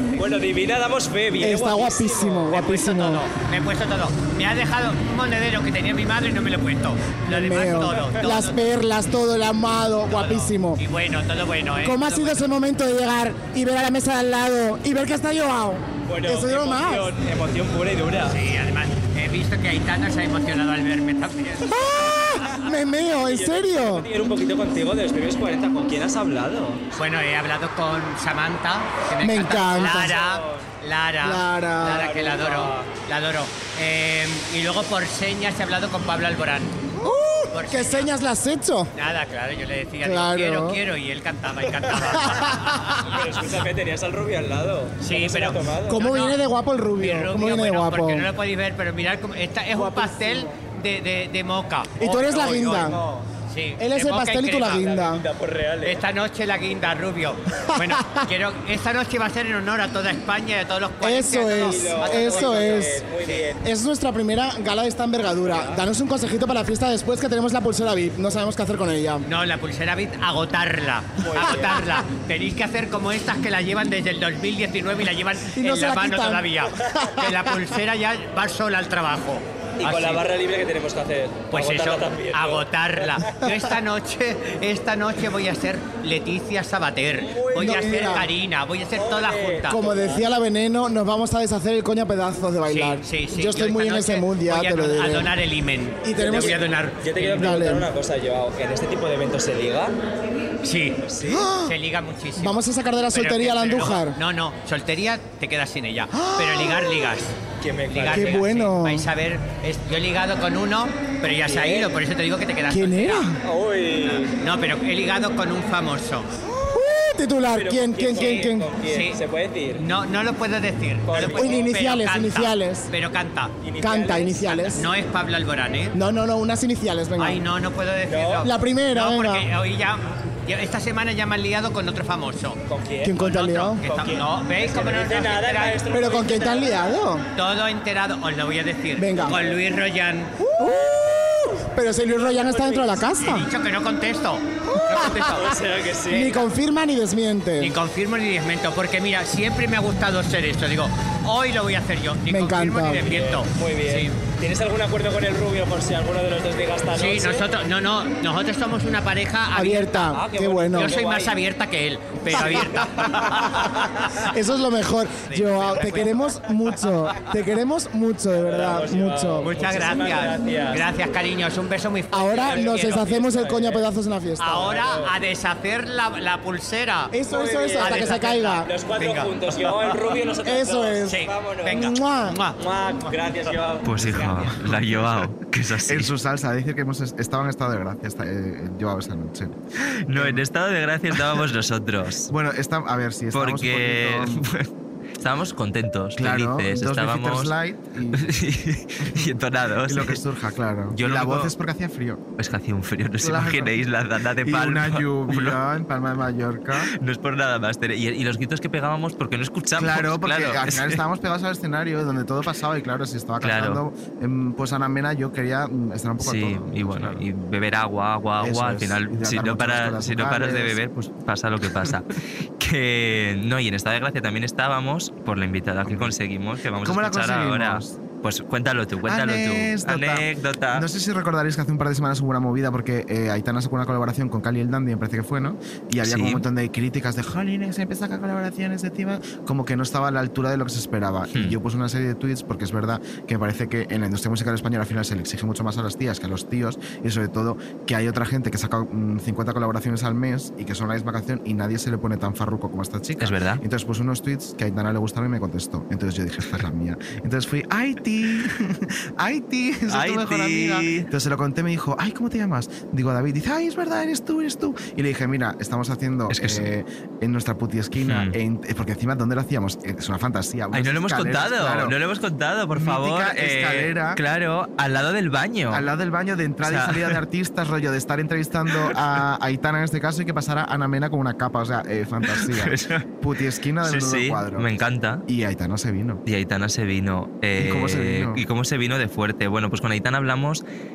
Bueno, divina, damos fe, bien. Está guapísimo, me he puesto guapísimo. todo. Me he puesto todo. Me ha dejado un monedero que tenía mi madre y no me lo he puesto. Lo demás Meo. todo. todo, Las todo, perlas, todo el amado, guapísimo. Y bueno, todo bueno, ¿eh? ¿Cómo ha Todo sido bueno. ese momento de llegar y ver a la mesa de al lado y ver que está Joao? Bueno, Eso es lo más. emoción, emoción pura y dura. Sí, además, he visto que Aitana se ha emocionado al verme también. ¡Ah! Me meo, en serio. Quiero un poquito contigo de los primeros 40. ¿Con quién has hablado? Bueno, he hablado con Samantha, que me, Me encanta. Lara, Lara, Lara. Lara, que la adoro, la adoro. Eh, y luego por señas he hablado con Pablo Alborán. ¡Uh! Por ¿Qué señas. señas le has hecho? Nada, claro, yo le decía, Claro. digo, quiero, quiero, y él cantaba y cantaba. Pero escúchame, tenías al rubio al lado. sí, ¿Cómo se lo pero... ha tomado? ¿Cómo No, no, viene de guapo el mi rubio? rubio, ¿Cómo viene de bueno, guapo? Porque no lo podéis ver, pero mirad, cómo- esta es un pastel de, de- de moca. Y tú eres la guinda. Sí. Él es de el moca y pastel y tú la crema. guinda. pues, La Esta noche la guinda, rubio. Bueno, quiero, esta noche va a ser en honor a toda España y a todos los cuarenta, Eso a todos- es, a todos eso vosotros. es. Muy bien. Es nuestra primera gala de esta envergadura. Danos un consejito para la fiesta después que tenemos la pulsera VIP. No sabemos qué hacer con ella. No, la pulsera bit, agotarla. agotarla. Tenéis que hacer como estas que la llevan desde el 2019 y la llevan Y no en se la, la mano quitan. todavía. Que la pulsera ya va sola al trabajo. Y con Ah, Así. la barra libre que tenemos que hacer. Pues Agotarla eso, también, ¿no? agotarla. Yo esta noche, esta noche voy a ser Leticia Sabater, voy a ser mira. Karina, voy a ser toda junta. Como decía la veneno, nos vamos a deshacer el coño a pedazos de bailar. Sí, sí, Yo estoy muy en esta ese mood ya, voy a, te lo don- a diré. donar el imen. Y tenemos- Te voy a donar. Yo te quiero preguntar una cosa, Joao. ¿En este tipo de eventos se liga? Sí, ¡Ah! se liga muchísimo. Vamos a sacar de la Pero soltería que- a la pero- Andújar. No, no, soltería te quedas sin ella. ¡Ah! Pero ligar, ligas. Ligar, ¡Qué ligas, bueno! sí. Vais a ver, es- yo he ligado con uno, pero ya se ha ido, por eso te digo que te quedas ¿Quién soltera. era? No, pero he ligado con un famoso. ¡Uh! Titular, ¿quién, quién, quién, quién? ¿Se puede decir? No, no lo puedo decir. No lo puedo- Uy, iniciales, pero canta, iniciales. Pero canta. Canta, iniciales. No es Pablo Alborán, ¿eh? No, no, no, unas iniciales, venga. Ay, no, no puedo decirlo. La primera, No, venga. porque hoy ya... ya Esta semana ya me han liado con otro famoso. ¿Con quién? ¿Quién con te has liado? No, ¿veis cómo no dice nada, ¿Pero con quién te has liado? Todo enterado, os lo voy a decir. Venga. Con Luis Royan. Uh. Pero si Luis Royano está dentro de la casa. Uh. He dicho que no contesto. No contesto. Ni confirma ni desmiente. Ni confirmo ni desmiento, porque mira, siempre me ha gustado ser esto. Digo, hoy lo voy a hacer yo. Ni Me confirmo encanta. ni desmiento. Muy bien. ¿Tienes algún acuerdo con el Rubio por si alguno de los dos llega esta Sí, noche? nosotros, no, no, nosotros somos una pareja abierta. Abierta, Ah, qué qué bueno. bueno. Yo soy Qué más guay. abierta que él, pero abierta. Eso es lo mejor. Joao, te queremos mucho. Te queremos mucho, de verdad. Ah, Mucho. Muchas gracias. gracias. cariños. Un beso muy fuerte. Ahora Os nos quiero. deshacemos el coño a pedazos en la fiesta. Ahora a deshacer la, la pulsera. Eso, eso, eso, A hasta que se deshacerla. caiga. Los cuatro Venga. juntos, Joao, el Rubio y nosotros Eso dos. es. Sí, Vámonos. venga. Mua. Mua. Gracias, Joao. Pues hija, la Joao, que es así. En su salsa, decir que hemos est- estaba en estado de gracia esta, eh, yo esa noche. No, en estado de gracia estábamos nosotros. Bueno, está, a ver si estamos Porque un poquito- estábamos contentos, claro, felices, dos estábamos visitas light y entonados. y lo que surja, claro. Yo Y lo la único- voz es porque hacía frío. Es que hacía un frío, no os Claro. imaginéis la dana de y palma. una lluvia Uno- en Palma de Mallorca. no es por nada más. Tere. Y, y los gritos que pegábamos porque no escuchamos. Claro, porque al final es- estábamos pegados al escenario donde todo pasaba y claro, si estaba Claro. cantando em, pues Ana Mena, yo quería mm, estar un poco a Sí, todo. y pues, bueno, claro. y beber agua, agua, agua. Eso al es, final, hidratar si no, mucho las para, cuerdas si no paras de vocales. beber, pues pasa lo que pasa. que no, y en Estado de Gracia también estábamos por la invitada que conseguimos, que vamos ¿Cómo a la escuchar ahora. conseguimos? Pues cuéntalo tú, cuéntalo tú. Anécdota. No sé si recordaréis que hace un par de semanas hubo una movida porque eh, Aitana sacó una colaboración con Cali el Dandy, me parece que fue, ¿no? Y había Sí. como un montón de críticas de Jolines, empieza con colaboraciones de Tiva, como que no estaba a la altura de lo que se esperaba. Hmm. Y yo puse una serie de tweets porque es verdad que me parece que en la industria musical española al final se le exige mucho más a las tías que a los tíos y sobre todo que hay otra gente que saca mm, 50 colaboraciones al mes y que son la misma canción y nadie se le pone tan farruco como a esta chica. Es verdad. Entonces puse unos tweets que a Aitana le gustaron y me contestó. Entonces yo dije, esta es la mía. Entonces fui, Haití, Haití, es tu Haití. mejor amiga. Entonces se lo conté, me dijo, ay, ¿cómo te llamas? Digo, David, dice, ay, es verdad, eres tú, eres tú. Y le dije, mira, estamos haciendo Es que sí. eh, en nuestra puti esquina, Hmm. en- eh, porque encima, ¿dónde lo hacíamos? Eh, Es una fantasía. Ay, unas no lo hemos escaleras, contado, claro, no lo hemos contado, por Mítica favor. eh, escalera. claro, al lado del baño. Al lado del baño de entrada O sea- y salida de artistas, rollo de estar entrevistando a Aitana en este caso y que pasara Ana Mena con una capa, o sea, eh, fantasía. Puti esquina sí, del nudo sí, cuadro. me encanta. Y Aitana se vino. Y Aitana se vino. eh, cómo se vino? y cómo se vino de fuerte? Bueno, pues con Aitana hablamos